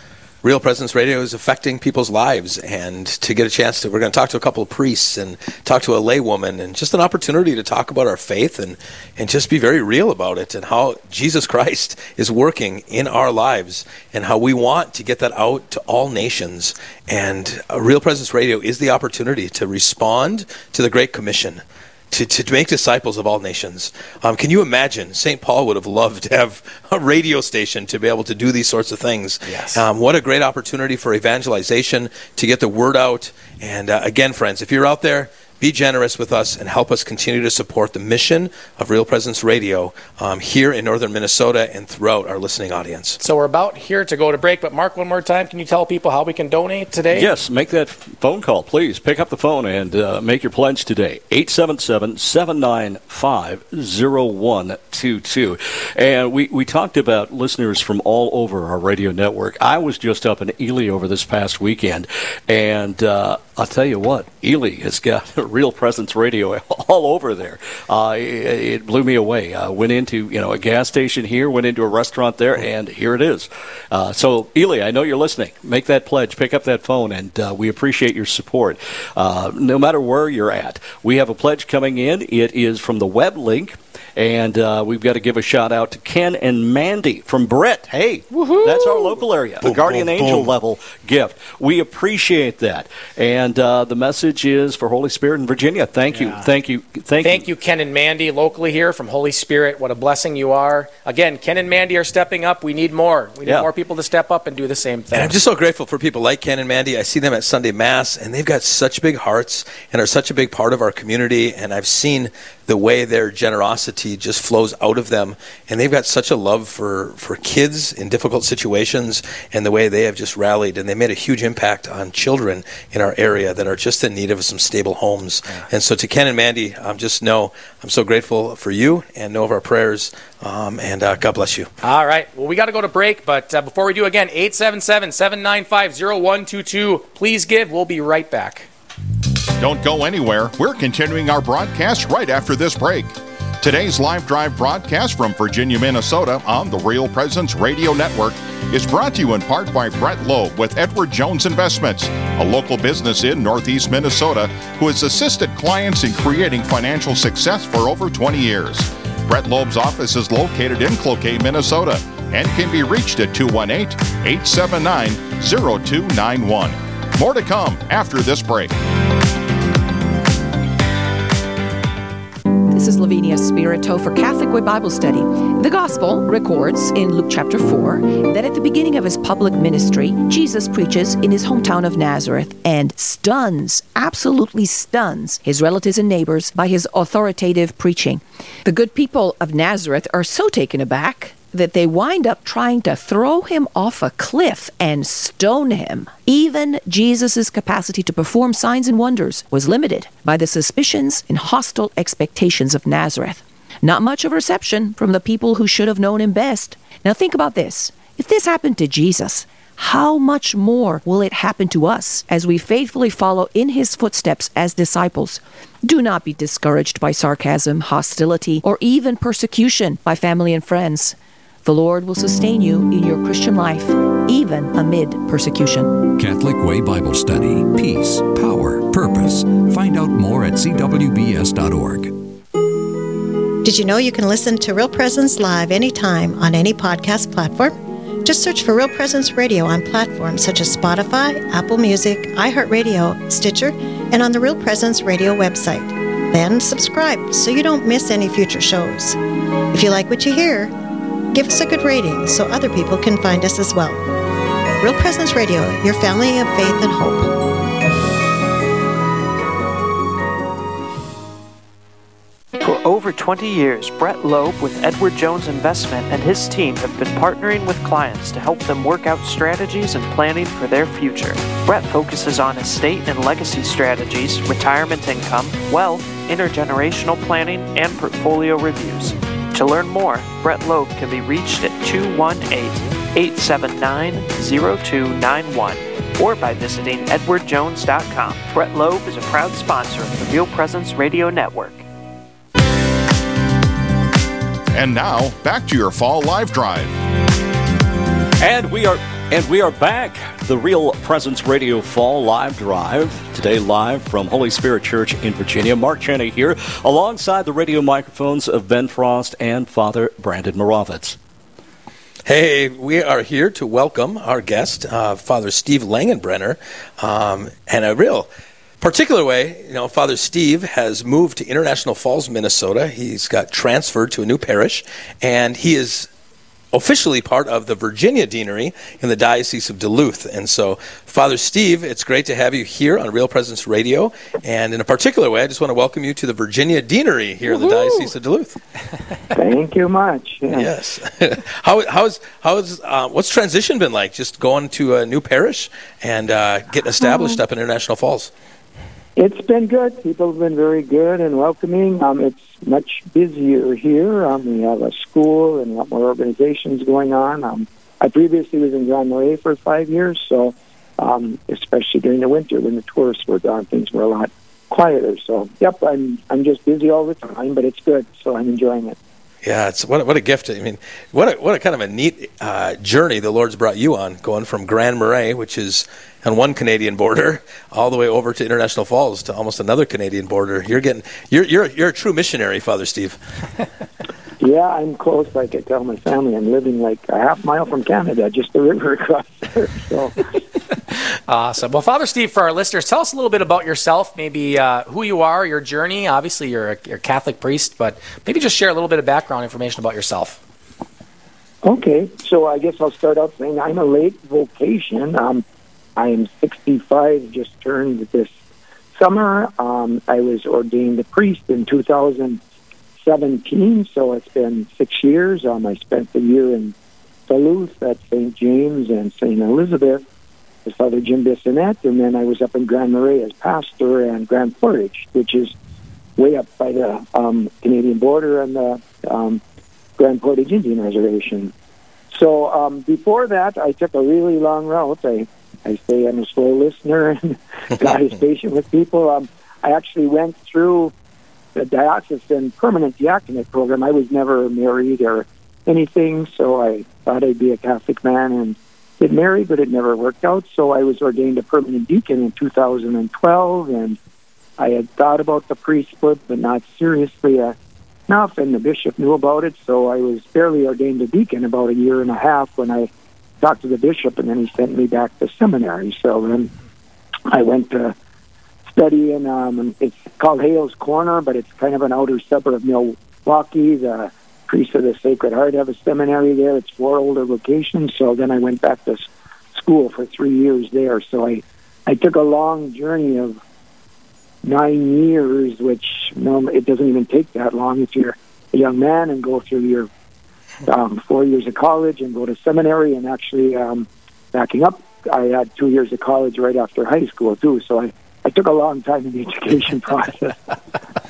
Real Presence Radio is affecting people's lives and to get a chance to, we're going to talk to a couple of priests and talk to a laywoman and just an opportunity to talk about our faith and, and just be very real about it and how Jesus Christ is working in our lives and how we want to get that out to all nations. And uh, Real Presence Radio is the opportunity to respond to the Great Commission to, to make disciples of all nations. Um, can you imagine? St. Paul would have loved to have a radio station to be able to do these sorts of things. Yes. Um, what a great opportunity for evangelization to get the word out. And uh, again, friends, if you're out there, be generous with us and help us continue to support the mission of Real Presence Radio um, here in northern Minnesota and throughout our listening audience. So we're about here to go to break, but Mark, one more time, can you tell people how we can donate today? Yes, make that phone call, please. Pick up the phone and uh, make your pledge today. 877 795 0122. And we, we talked about listeners from all over our radio network. I was just up in Ely over this past weekend, and uh, I'll tell you what, Ely has got a real presence radio all over there. Uh, it, it, blew me away. I went into you know a gas station here, went into a restaurant there, and here it is. Uh, so Ely, I know you're listening. Make that pledge. Pick up that phone, and uh, we appreciate your support. Uh, no matter where you're at, we have a pledge coming in. It is from the web link and uh, we've got to give a shout out to Ken and Mandy from Britt. Hey, Woo-hoo. that's our local area, boom, a Guardian boom, Angel boom. level gift. We appreciate that. And uh, the message is for Holy Spirit in Virginia. Thank yeah. you. Thank you. Thank, thank you. you, Ken and Mandy, locally here from Holy Spirit. What a blessing you are. Again, Ken and Mandy are stepping up. We need more. We need yeah. more people to step up and do the same thing. And I'm just so grateful for people like Ken and Mandy. I see them at Sunday Mass, and they've got such big hearts and are such a big part of our community. And I've seen the way their generosity just flows out of them. And they've got such a love for, for kids in difficult situations and the way they have just rallied. And they made a huge impact on children in our area that are just in need of some stable homes. Yeah. And so to Ken and Mandy, um, just know I'm so grateful for you and know of our prayers. Um, and uh, God bless you. All right. Well, we got to go to break. But uh, before we do, again, 877 795 0122. Please give. We'll be right back. Don't go anywhere. We're continuing our broadcast right after this break. Today's live drive broadcast from Virginia, Minnesota on the Real Presence Radio Network is brought to you in part by Brett Loeb with Edward Jones Investments, a local business in Northeast Minnesota who has assisted clients in creating financial success for over 20 years. Brett Loeb's office is located in Cloquet, Minnesota, and can be reached at 218 879 0291. More to come after this break. This is Lavinia Spirito for Catholic Way Bible Study. The Gospel records in Luke chapter 4 that at the beginning of his public ministry, Jesus preaches in his hometown of Nazareth and stuns, absolutely stuns, his relatives and neighbors by his authoritative preaching. The good people of Nazareth are so taken aback that they wind up trying to throw him off a cliff and stone him. Even Jesus' capacity to perform signs and wonders was limited by the suspicions and hostile expectations of Nazareth. Not much of reception from the people who should have known him best. Now think about this. If this happened to Jesus, how much more will it happen to us as we faithfully follow in his footsteps as disciples? Do not be discouraged by sarcasm, hostility, or even persecution by family and friends. The Lord will sustain you in your Christian life, even amid persecution. Catholic Way Bible Study Peace, Power, Purpose. Find out more at cwbs.org. Did you know you can listen to Real Presence live anytime on any podcast platform? Just search for Real Presence Radio on platforms such as Spotify, Apple Music, iHeartRadio, Stitcher, and on the Real Presence Radio website. Then subscribe so you don't miss any future shows. If you like what you hear, Give us a good rating so other people can find us as well. Real Presence Radio, your family of faith and hope. For over 20 years, Brett Loeb with Edward Jones Investment and his team have been partnering with clients to help them work out strategies and planning for their future. Brett focuses on estate and legacy strategies, retirement income, wealth, intergenerational planning, and portfolio reviews. To learn more, Brett Loeb can be reached at 218 879 0291 or by visiting edwardjones.com. Brett Loeb is a proud sponsor of the Real Presence Radio Network. And now, back to your fall live drive. And we are and we are back. The Real Presence Radio Fall Live Drive. Today, live from Holy Spirit Church in Virginia. Mark Cheney here, alongside the radio microphones of Ben Frost and Father Brandon Moravitz. Hey, we are here to welcome our guest, uh, Father Steve Langenbrunner, um, and a real particular way, you know, Father Steve has moved to International Falls, Minnesota. He's got transferred to a new parish, and he is officially part of the Virginia Deanery in the Diocese of Duluth. And so, Father Steve, it's great to have you here on Real Presence Radio. And in a particular way, I just want to welcome you to the Virginia Deanery here Woo-hoo! in the Diocese of Duluth. Thank you much. Yeah. Yes. how, how's, how's, uh, what's transition been like? Just going to a new parish and uh, getting established um, up in International Falls? It's been good. People have been very good and welcoming. Um, it's much busier here. Um, we have a school and a lot more organizations going on. Um, I previously was in Grand Marais for five years, so um, especially during the winter when the tourists were gone, things were a lot quieter. So, yep, I'm I'm just busy all the time, but it's good. So I'm enjoying it. Yeah, it's what what a gift. I mean, what a, what a kind of a neat uh, journey the Lord's brought you on, going from Grand Marais, which is on one Canadian border, all the way over to International Falls to almost another Canadian border. You're getting you're you're you're a true missionary, Father Steve. yeah, I'm close. Like I tell my family, I'm living like a half mile from Canada, just the river across there. So. Awesome. Well, Father Steve, for our listeners, tell us a little bit about yourself, maybe uh, who you are, your journey. Obviously, you're a, you're a Catholic priest, but maybe just share a little bit of background information about yourself. Okay, so I guess I'll start out saying I'm a late vocation. Um, I am 65, just turned this summer. Um, I was ordained a priest in 2017, so it's been six years. Um, I spent a year in Duluth at St. James and St. Elizabeth with Father Jim Bissonette, and then I was up in Grand Marais as pastor and Grand Portage, which is way up by the um, Canadian border and the um, Grand Portage Indian Reservation. So um, before that, I took a really long route. I, I say I'm a slow listener and God is patient with people. Um, I actually went through the diocesan permanent diaconate program. I was never married or anything, so I thought I'd be a Catholic man and get married, but it never worked out. So I was ordained a permanent deacon in 2012, and I had thought about the priesthood, but not seriously enough. And the bishop knew about it, so I was barely ordained a deacon about a year and a half when I talked to the bishop, and then he sent me back to seminary. So then I went to study in um, it's called Hales Corner, but it's kind of an outer suburb of Milwaukee. The priests of the Sacred Heart have a seminary there. It's four older vocations. So then I went back to school for three years there. So I, I took a long journey of nine years, which no, it doesn't even take that long if you're a young man and go through your um, four years of college and go to seminary. And actually, um, backing up, I had two years of college right after high school too. So I, I took a long time in the education process.